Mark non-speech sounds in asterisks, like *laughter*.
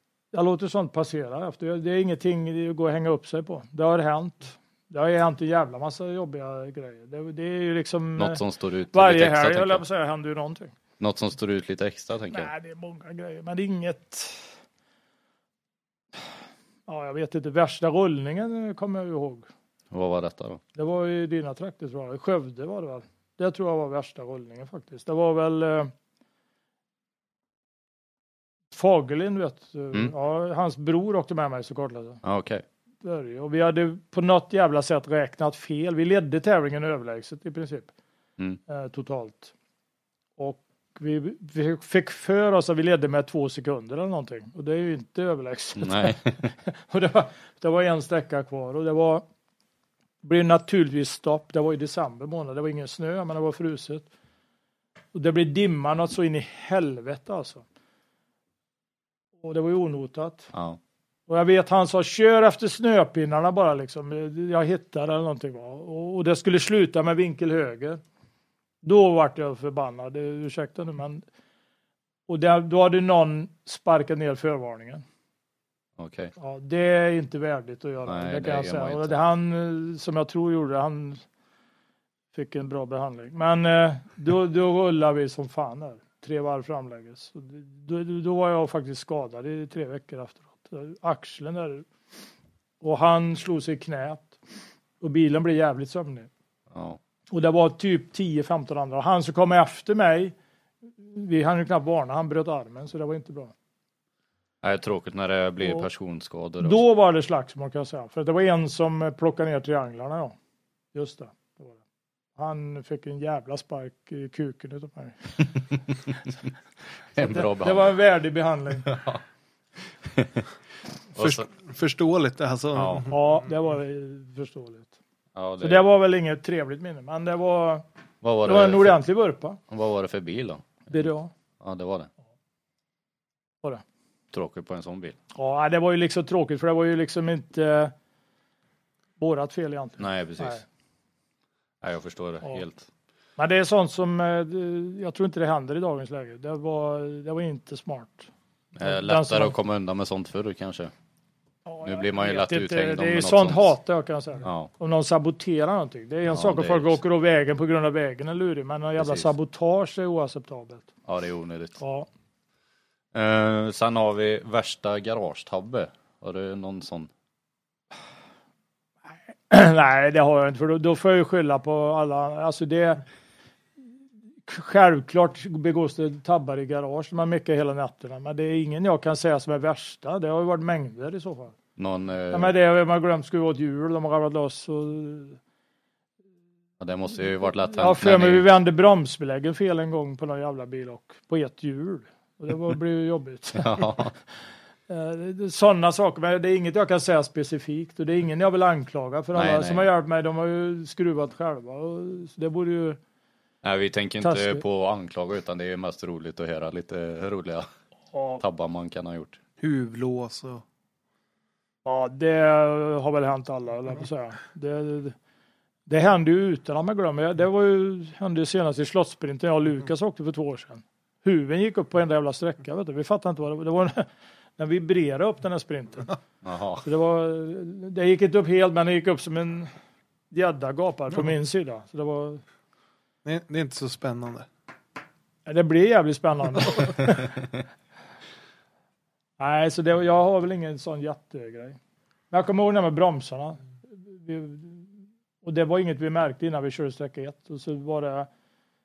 jag låter sånt passera efter. Det är ingenting att gå och hänga upp sig på. Det har hänt. Det har hänt en jävla massa jobbiga grejer. Det, det är ju liksom eh, Något som står ut varje lite extra. helg, tänker höll jag säga, händer ju någonting. Något som står ut lite extra tänker jag. Nej, det är många grejer, men det är inget. Ja, jag vet inte. Värsta rullningen kommer jag ihåg. Vad var detta då? Det var i dina trakter tror jag. Skövde var det väl. Det tror jag var värsta rullningen faktiskt. Det var väl eh, Fagerlind vet du. Mm. Ja, hans bror åkte med mig så kortlätt. Ja, okej. Börje. Och vi hade på något jävla sätt räknat fel. Vi ledde tävlingen överlägset i princip. Mm. Eh, totalt. Och vi, vi fick för oss att vi ledde med två sekunder eller någonting. Och det är ju inte överlägset. Nej. *laughs* Och det var, det var en sträcka kvar och det var det blev naturligtvis stopp. Det var i december månad. Det var ingen snö, men det var fruset. Och det blev dimma något så in i helvete alltså. Och det var ju onotat. Ja. Och jag vet han sa kör efter snöpinnarna bara liksom. Jag hittade eller någonting. Och, det skulle sluta med vinkel höger. Då vart jag förbannad. Det- Ursäkta nu men. Och där, då hade någon sparkat ner förvarningen. Okej. Ja, det är inte värdigt att göra. Nej, det det kan jag gör säga. Och det han, som jag tror gjorde, han fick en bra behandling. Men eh, då, då rullar vi som fan där. tre varv det- Då, då var jag faktiskt skadad i tre veckor efteråt. Axeln där. Och han slog sig i knät. Och bilen blev jävligt sömnig. Ja. Och det var typ 10-15 andra. Han som kom efter mig, vi hann ju knappt varna, han bröt armen så det var inte bra. Är tråkigt när det blir Och- personskador. Då var det slagsmål kan jag säga. För det var en som plockade ner trianglarna ja. Just det. Han fick en jävla spark i kuken utav mig. *laughs* en bra Det, det var en värdig behandling. *laughs* *laughs* Så- Förståeligt alltså. Ja. Ja, det var förståeligt. Ja, Så det, det var väl inget trevligt minne, men det var, vad, var det det var en för, ordentlig vurpa. vad var det för bil då? BDA. Ja, det var det. Var det? Tråkigt på en sån bil. Ja, det var ju liksom tråkigt för det var ju liksom inte vårat fel egentligen. Nej, precis. Nej. Nej. jag förstår det Ja. helt. Men det är sånt som eh, det- jag tror inte det händer i dagens läge. Det var, det var inte smart. Eh, lättare att komma undan med sånt förr kanske. Ja, Nu blir man ju lätt inte. uthängd om Det är ju sånt sånt. hatar jag kan säga. Ja, Om någon saboterar någonting. Det är en Ja, sak är folk åker av vägen på grund av vägen är lurig. Men någon jävla sabotage är oacceptabelt. ja det är onödigt. Ja. Eh, sen har vi värsta garagetabbe. Har du någon sån? *clears throat* Nej, det har jag inte. För då, då får jag ju skylla på alla. Alltså det... Självklart begås det tabbar i garage. Man meckar hela nätterna. Men det är ingen jag kan säga som är värsta. Det har ju varit mängder i så fall. Någon, eh, Ja, men det har man glömt skruva åt hjul. De har ramlat loss. Och... ja, det måste ju varit lätt hänt. för när mig ni- vi vände bromsbeläggen fel en gång på någon jävla bil och på ett hjul. Och det var, *laughs* blev ju jobbigt. Ja, *laughs* Sådana saker, men det är inget jag kan säga specifikt och det är ingen jag vill anklaga för alla Nej, nej. som har hjälpt mig, de har ju skruvat själva. Och, det borde ju... nej, vi tänker inte Taskigt. på att anklaga utan det är mest roligt att höra lite roliga Ja, tabbar man kan ha gjort. Huvudlås och... ja det har väl hänt alla, eller på säga. Det, det, det hände ju utan att man glömmer. Det var ju, hände ju senast i Slottssprinten jag och Lukas åkte för två år sedan. Huven gick upp på en jävla sträcka, vet du. vi fattade inte vad det var. Det var vi vibrerade upp den här sprinten. *laughs* Jaha, Så det, var, det gick inte upp helt, men det gick upp som en gädda gapar från min sida. Så det, var, Det, det är inte så spännande. det blev jävligt spännande. *laughs* Nej, så det, jag har väl ingen sån jättegrej. Men jag kommer ihåg det här med bromsarna. Vi, och det var inget vi märkte innan vi körde sträcka ett. Och så var det,